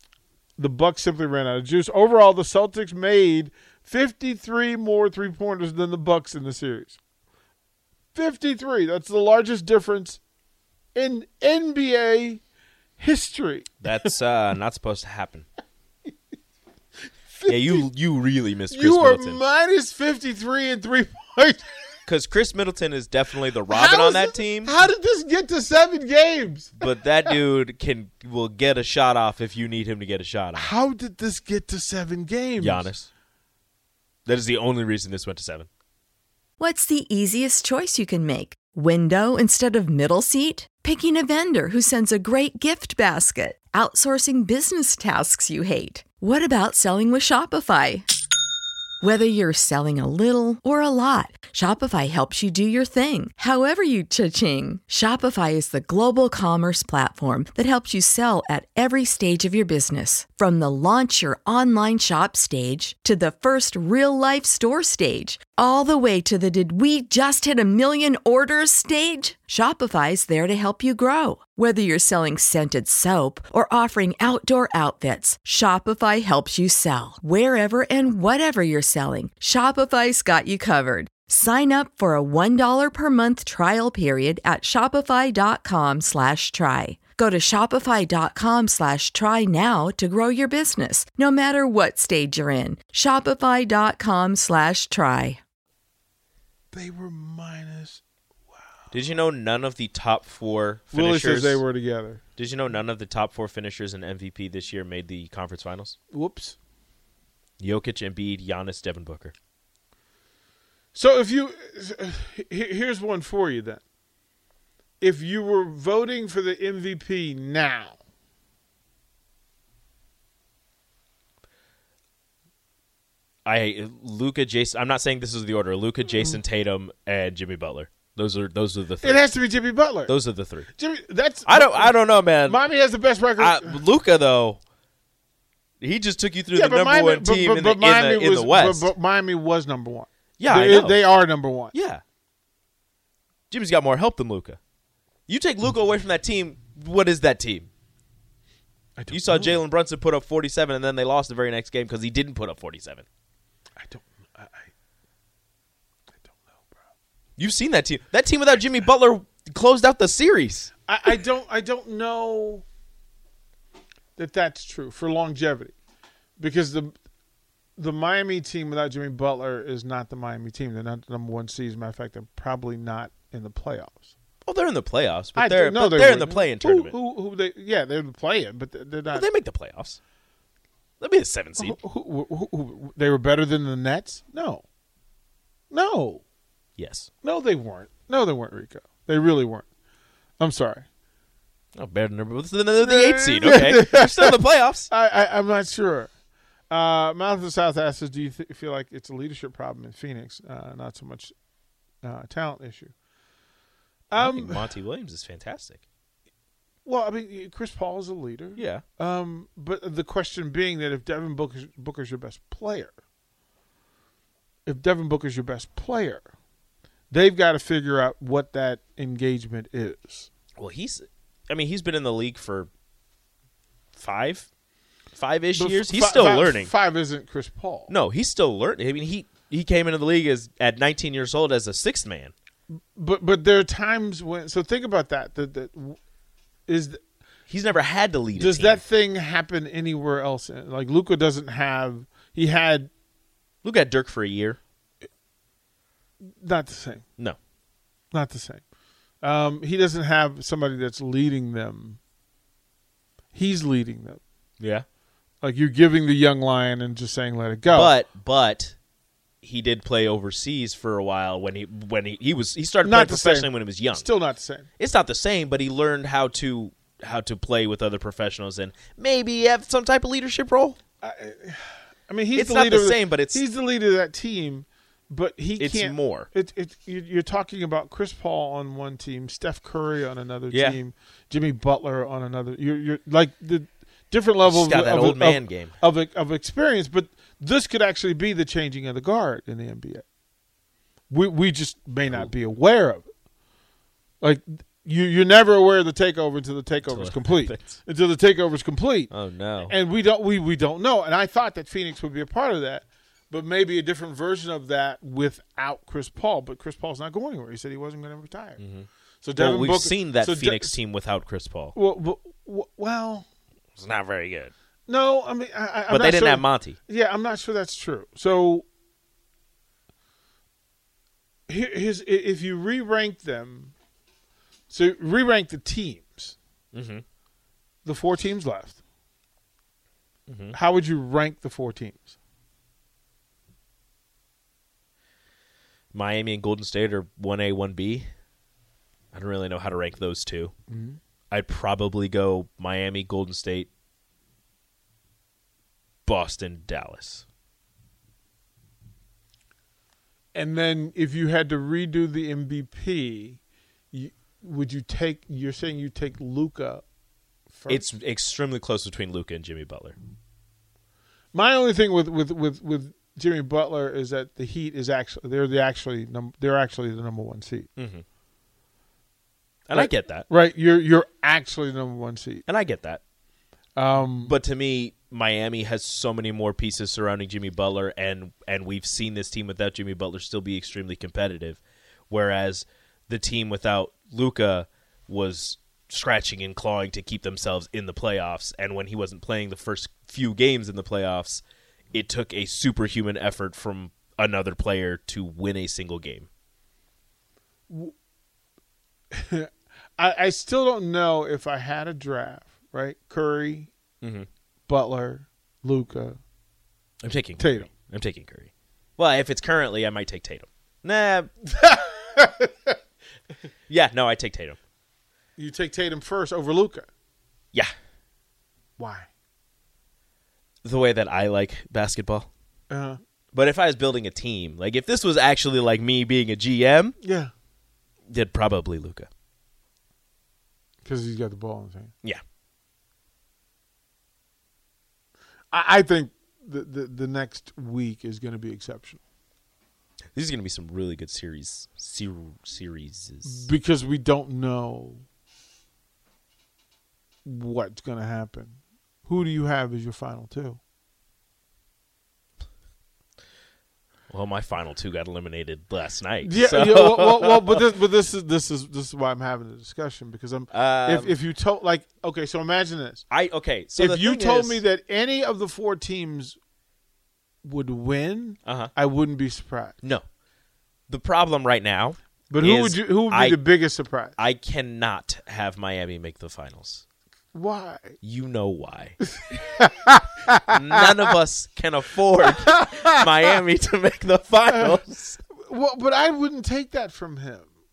the Bucks simply ran out of juice. Overall, the Celtics made 53 more three pointers than the Bucks in the series. 53. That's the largest difference in NBA history. That's uh, not supposed to happen. yeah, you you really missed Chris you are Middleton minus 53 in three pointers. because Chris Middleton is definitely the Robin on that team. How did this get to seven games? But that dude can will get a shot off if you need him to get a shot off. How did this get to seven games? Giannis. That is the only reason this went to seven. What's the easiest choice you can make? Window instead of middle seat? Picking a vendor who sends a great gift basket? Outsourcing business tasks you hate? What about selling with Shopify? Whether you're selling a little or a lot, Shopify helps you do your thing, however you cha-ching. Shopify is the global commerce platform that helps you sell at every stage of your business. From the launch your online shop stage to the first real life store stage, all the way to the did we just hit a million orders stage? Shopify's there to help you grow. Whether you're selling scented soap or offering outdoor outfits, Shopify helps you sell. Wherever and whatever you're selling, Shopify's got you covered. Sign up for a $1 per month trial period at shopify.com slash try. Go to shopify.com slash try now to grow your business, no matter what stage you're in. Shopify.com slash try. They were minus. Did you know none of the top four Willie finishers? says they were together. Did you know none of the top four finishers in MVP this year made the conference finals? Whoops. Jokic, Embiid, Giannis, Devin Booker. So if you, he- here's one for you then. If you were voting for the MVP now, I Luca, Jason. I'm not saying this is the order. Luca, Jason Tatum, and Jimmy Butler. Those are those are the three. Mm. it has to be Jimmy Butler. those are the three. Jimmy, that's I don't I don't know, man. Miami has the best record. Luca though, he just took you through the number one team in the, in the- in the was, West. But, but Miami was number one. yeah, they, I know. they are number one. yeah, Jimmy's got more help than Luca. You take Luca away from that team. What is that team? I don't You saw know. Jalen Brunson put up 47, and then they lost the very next game because he didn't put up 47. I don't. I, I- I don't know, bro. You've seen that team. That team without Jimmy Butler closed out the series. I, I don't I don't know that that's true for longevity because the the Miami team without Jimmy Butler is not the Miami team. They're not the number one seed. As a matter of fact, they're probably not in the playoffs. Oh, they're in the playoffs, but I they're don't know but they're in the wouldn't. play-in Who- tournament. Who, who, they? Yeah, they're in the play-in, but they're- they're But not. they make the playoffs. They'll be the seventh seed. who, who- who- who- they were better than the Nets. No, no, Yes. no, they weren't. No, they weren't, Rico. They really weren't. I'm sorry. Oh, better than number. Then they're the eighth seed. Okay, they're still in the playoffs. I, I I'm not sure. Uh, Mouth of the South asks, us, "Do you th- feel like it's a leadership problem in Phoenix, uh, not so much uh, talent issue?" I think Um, Monty Williams is fantastic. well, I mean, Chris Paul is a leader. Yeah. Um, but the question being that if Devin Booker Booker's your best player, if Devin Booker's your best player, they've got to figure out what that engagement is. Well, he's. I mean, he's been in the league for five, five-ish But years. f- He's fi- still fi- learning. Five isn't Chris Paul. No, he's still learning. I mean, he he came into the league as at 19 years old as a sixth man. But but there are times when. So think about that. That that is. th- He's never had to lead. a Does team. that thing happen anywhere else? Like Luca doesn't have. He had look at Dirk for a year? not the same. No, Not the same. Um, he doesn't have somebody that's leading them. He's leading them. yeah, Like you're giving the young lion and just saying let it go. but but he did play overseas for a while when he when he, he was he started Not playing the professionally same. when he was young. still not the same. it's not the same, but he learned how to how to play with other professionals and maybe have some type of leadership role. I- I, I mean, he's It's the not leader the of same, but it's- he's the leader of that team. But he It's can't more. It, it, you- you're talking about Chris Paul on one team, Steph Curry on another Yeah. team, Jimmy Butler on another. You're, you're like the different levels got of, that of- old of- man game. of of experience. But this could actually be the changing of the guard in the NBA. We we just may not be aware of it. Like you you're never aware of the takeover until the takeover is complete. happens. Until the takeover is complete. Oh, no. And we don't we we don't know. And I thought that Phoenix would be a part of that, but maybe a different version of that without Chris Paul. But Chris Paul's not going anywhere. He said he wasn't going to retire. So Devin Mm-hmm. Well, we've Booker- seen that so De- Phoenix team without Chris Paul. well, well, well, It's not very good. no, I mean, I, I, I'm But they not didn't sure- have Monty. Yeah, I'm not sure that's true. So here, here's i- if you re-rank them. So re-rank the teams. The four teams left. How would you rank the four teams? Miami and Golden State are one A, one B. I don't really know how to rank those 2 i Mm-hmm. I'd probably go Miami, Golden State, Boston, Dallas. And then if you had to redo the MVP, you, would you take? You're saying you take Luca. First? It's extremely close between Luca and Jimmy Butler. My only thing with with with with Jimmy Butler is that the Heat is actually they're the actually num- they're actually the number one seed. And I get that. Right, you're you're actually the number one seed. And I get that. Um, But to me, Miami has so many more pieces surrounding Jimmy Butler, and and we've seen this team without Jimmy Butler still be extremely competitive, whereas the team without Luca was scratching and clawing to keep themselves in the playoffs. And when he wasn't playing the first few games in the playoffs, it took a superhuman effort from another player to win a single game. I, I still don't know if I had a draft. Right, Curry, Butler, Luca, I'm taking Tatum. Curry. I'm taking Curry. Well, if it's currently, I might take Tatum. Nah. yeah, no, I take Tatum. You take Tatum first over Luca. Yeah. Why? The way that I like basketball. Uh, But if I was building a team, like if this was actually like me being a GM, yeah, then probably Luca. because he's got the ball in his hand. Yeah. I, I think the, the the next week is going to be exceptional This is going to be some really good series. Ser- series. because we don't know what's going to happen. Who do you have as your final two? Well, my final two got eliminated last night. Yeah, so- yeah well, well, well, but this, but this is this is this is why I'm having the discussion because I'm if Um, if you told like okay, so imagine this. I okay. So the if you thing told is- me that any of the four teams would win, Uh-huh. I wouldn't be surprised. no, the problem right now. But who is would you who would be I- the biggest surprise? I cannot have Miami make the finals. why? You know why. None of us can afford Miami to make the finals. Well, but I wouldn't take that from him.